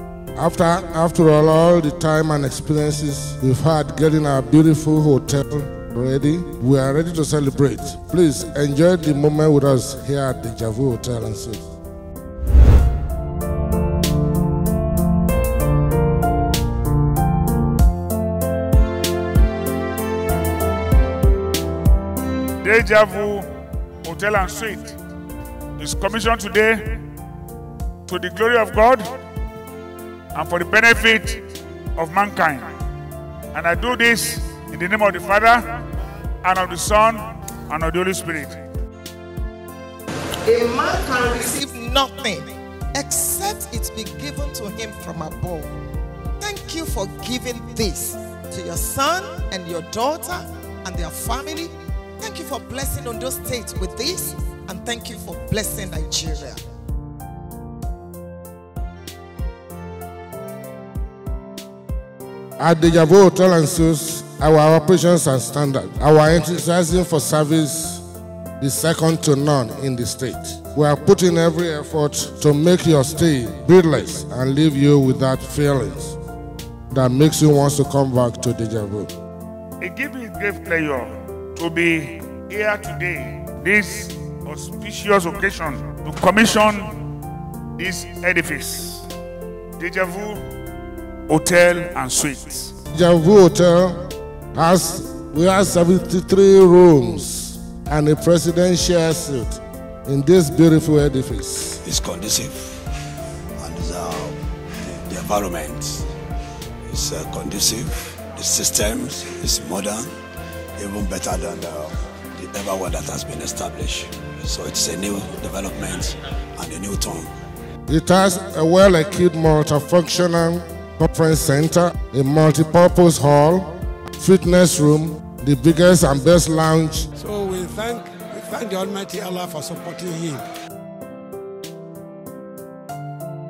After, after all, all the time and experiences we've had getting our beautiful hotel ready, we are ready to celebrate. Please enjoy the moment with us here at Deja Vu Hotel and Suites. Deja Vu Hotel and Suite is commissioned today to the glory of God and for the benefit of mankind. And I do this in the name of the Father and of the Son and of the Holy Spirit. A man can receive nothing except it be given to him from above. Thank you for giving this to your son and your daughter and their family. Thank you for blessing Ondo State with this, and thank you for blessing Nigeria. At the Javu Hotel and Suites, our operations are standard. Our enthusiasm for service is second to none in the state. We are putting every effort to make your stay breathless and leave you with that feelings that makes you want to come back to Deja Vu. It gives me great pleasure to be here today, this auspicious occasion, to commission this edifice, Deja Vu Hotel and Suites. Javu Hotel has we have 73 rooms and a presidential suite in this beautiful edifice. is conducive and uh, the, the environment is uh, conducive. The systems is modern, even better than the, the ever one that has been established. So it's a new development and a new tone. It has a well-equipped multifunctional conference center, a multi-purpose hall, fitness room, the biggest and best lounge So we thank we thank the Almighty Allah for supporting him.